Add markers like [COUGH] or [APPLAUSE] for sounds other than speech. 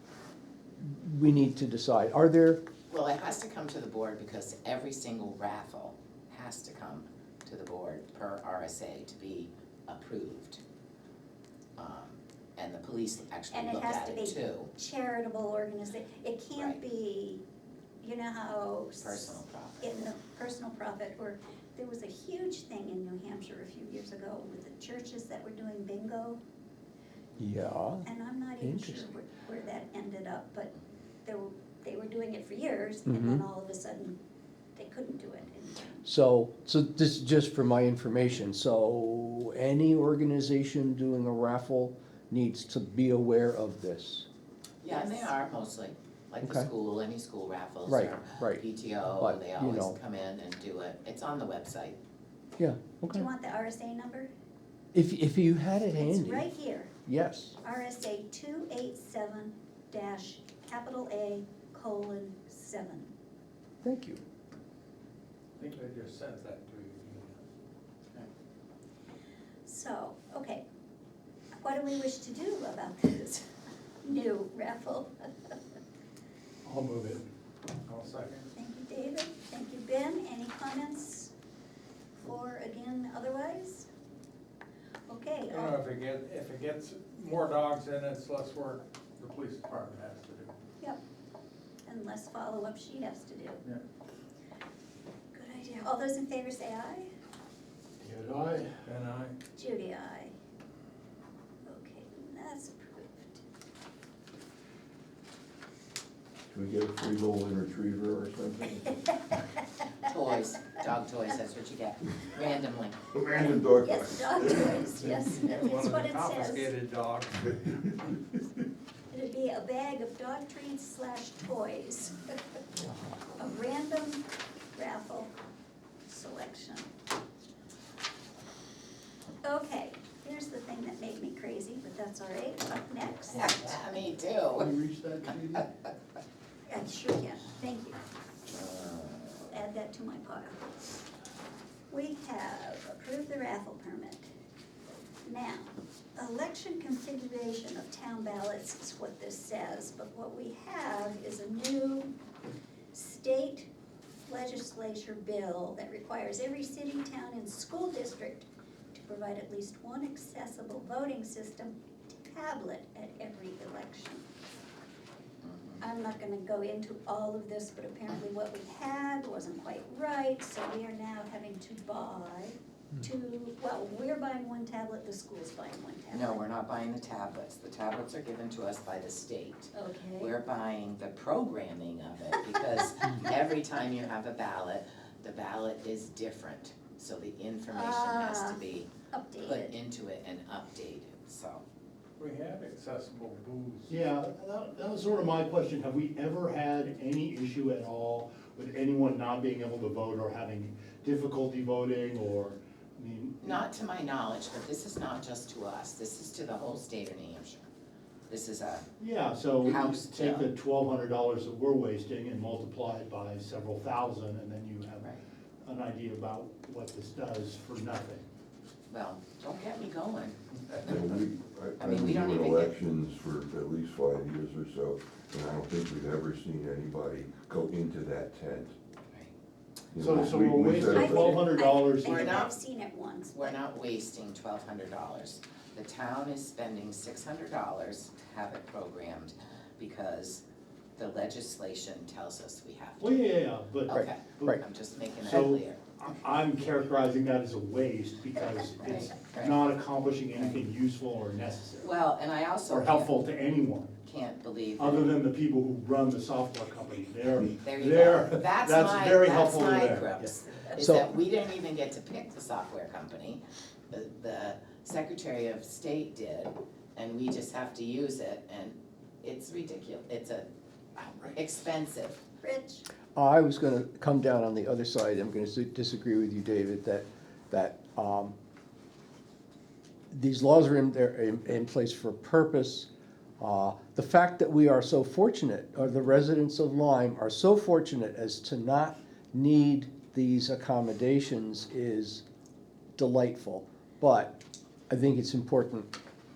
we need to decide, are there, Well, it has to come to the board because every single raffle has to come to the board per RSA to be approved. Um, And the police actually And it look has at to it be too, Charitable organization, it can't Right. be, you know how. s- personal profit. In the personal profit, or there was a huge thing in New Hampshire a few years ago with the churches that were doing bingo. yeah, And I'm not even sure Interesting. where, where that ended up, but they were, they were doing it for years, and then Mhm. all of a sudden, they couldn't do it. anymore. so, so this is just for my information, so any organization doing a raffle needs to be aware of this, Yeah, and they are mostly, like the Okay. school, any school raffles right, or right, But, PTO, they you know. always come in and do it. It's on the website. yeah, Do okay. you want the RSA number? If, if you had it It's handy, right here, yes, RSA two eight seven dash capital A colon seven. thank you, I think I just sent that to you. So, okay, what do we wish to do about [LAUGHS] this new raffle? I'll move it. I'll second. Thank you, David, thank you, Ben, any comments for, again, otherwise? Okay, You all- know, if it get, if it gets more dogs in, it's less work the police department has to do. and less follow-up she has to do. Yeah. Good idea, all those in favor say aye? Did I? And I. Judy, aye. Okay, that's approved. [LAUGHS] Can we get a free golden retriever or [LAUGHS] something? Toys, dog toys, that's what you get [LAUGHS] randomly. Random dog. Yes, dog toys, [LAUGHS] yes, that's One of what the it says. confiscated dogs. It'd be a bag of dog treats slash toys. [LAUGHS] A random raffle selection. Okay, here's the thing that made me crazy, but that's all right, up next. [LAUGHS] Me too. Can you reach that, Judy? I sure can, thank you. Uh, add that to my pile. We have approved the raffle permit. Now, election configuration of town ballots is what this says, but what we have is a new state legislature bill that requires every city, town, and school district to provide at least one accessible voting system tablet at every election. I'm not gonna go into all of this, but apparently what we had wasn't quite right, so we are now having to buy two, well, we're buying one tablet, the school's buying one No, tablet. we're not buying the tablets. The tablets are given to us by the state. Okay, We're buying the programming of it because every time you have a ballot, the ballot is different. So the information has Ah. to be put updated. into it and updated, so. We have accessible booze. Yeah, that, that was sort of my question, have we ever had any issue at all with anyone not being able to vote or having difficulty voting or, I mean. Not to my knowledge, but this is not just to us. This is to the whole state of New Hampshire. This is a, Yeah, so we House take the bill. twelve hundred dollars that we're wasting and multiply it by several thousand, and then you have right, an idea about what this does for nothing. well, don't get me going. Yeah, we- I- I I've mean, we been don't doing even get- elections for at least five years or so, and I don't think we've ever seen anybody go into that tent. Right. You So, know, so we- we're we wasting said that- twelve hundred dollars. I I We're think not- I've seen it once, We're not wasting twelve hundred dollars. The town is spending six hundred dollars to have it programmed because the legislation tells us we have to. Well, yeah, yeah, yeah, but. Okay, but I'm just making that So- clear. I- I'm characterizing that as a waste because it's not accomplishing anything useful or necessary Well, and I also or can't, helpful to anyone, can't believe that other than the people who run the software company. They're, There you go. they're, That's that's my, very that's helpful to my them, grips, is So- that we didn't even get to pick the software company. The, the Secretary of State did, and we just have to use it, and it's ridiculous, it's a expensive. Rich, I was gonna come down on the other side, I'm gonna s- disagree with you, David, that, that, um, these laws are in, there in, in place for a purpose. Uh, the fact that we are so fortunate, or the residents of Lyme are so fortunate as to not need these accommodations is delightful. But I think it's important